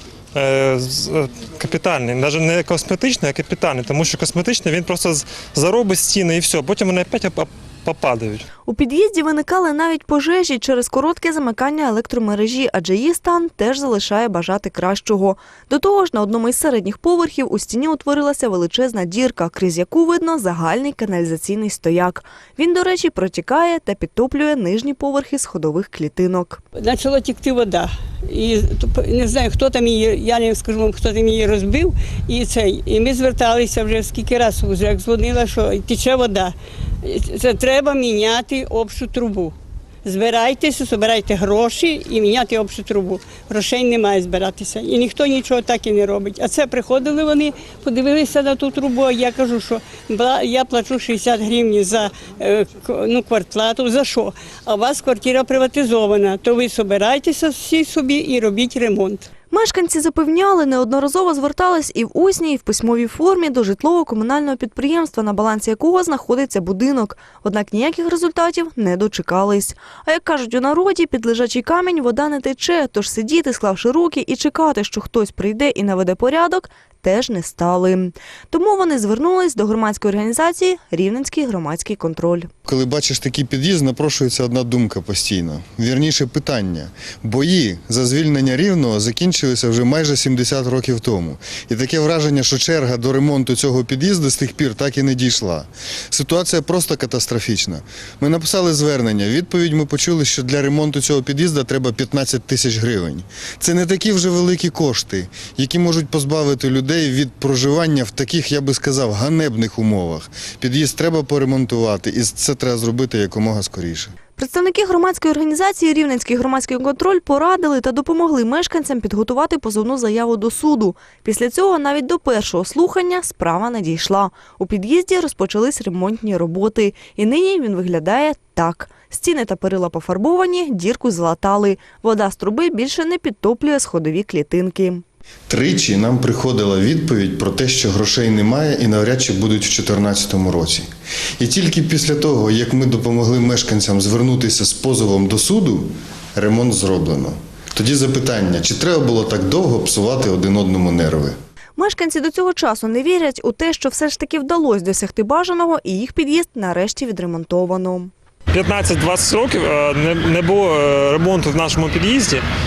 капітальний, навіть не косметичний, а капітальний, тому що косметичний він просто заробить стіни і все, потім вони опять оп- попадають. У під'їзді виникали навіть пожежі через коротке замикання електромережі, адже її стан теж залишає бажати кращого. До того ж, на одному із середніх поверхів у стіні утворилася величезна дірка, крізь яку видно загальний каналізаційний стояк. Він, до речі, протікає та підтоплює нижні поверхи сходових клітинок. почала тікти вода. І то- не знаю, хто там її, я не скажу вам, хто там її розбив. І цей. І ми зверталися вже скільки разів, вже як дзвонила, що тече вода. Треба міняти общу трубу. Збирайтеся, збирайте гроші і міняти общу трубу. Грошей немає збиратися. І ніхто нічого так і не робить. А це приходили вони, подивилися на ту трубу. а Я кажу, що я плачу 60 гривень за е, ну, квартплату. За що? А у вас квартира приватизована, то ви збирайтеся всі собі і робіть ремонт. Мешканці запевняли, неодноразово звертались і в усній, і в письмовій формі до житлово-комунального підприємства, на балансі якого знаходиться будинок. Однак ніяких результатів не дочекались. А як кажуть у народі, під лежачий камінь вода не тече, тож сидіти, склавши руки, і чекати, що хтось прийде і наведе порядок, теж не стали. Тому вони звернулись до громадської організації Рівненський громадський контроль. Коли бачиш такий під'їзд, напрошується одна думка постійно. Вірніше питання. Бої за звільнення рівного закінчилися вже майже 70 років тому. І таке враження, що черга до ремонту цього під'їзду з тих пір так і не дійшла. Ситуація просто катастрофічна. Ми написали звернення. Відповідь ми почули, що для ремонту цього під'їзду треба 15 тисяч гривень. Це не такі вже великі кошти, які можуть позбавити людей від проживання в таких, я би сказав, ганебних умовах. Під'їзд треба поремонтувати, і це треба зробити якомога скоріше. Представники громадської організації Рівненський громадський контроль порадили та допомогли мешканцям підготувати позовну заяву до суду. Після цього навіть до першого слухання справа не дійшла. У під'їзді розпочались ремонтні роботи, і нині він виглядає так. Стіни та перила пофарбовані, дірку залатали. Вода з труби більше не підтоплює сходові клітинки. Тричі нам приходила відповідь про те, що грошей немає і навряд чи будуть в 2014 році. І тільки після того, як ми допомогли мешканцям звернутися з позовом до суду, ремонт зроблено. Тоді запитання, чи треба було так довго псувати один одному нерви? Мешканці до цього часу не вірять у те, що все ж таки вдалося досягти бажаного, і їх під'їзд нарешті відремонтовано. 15-20 років е, не, було е, ремонту в нашому під'їзді.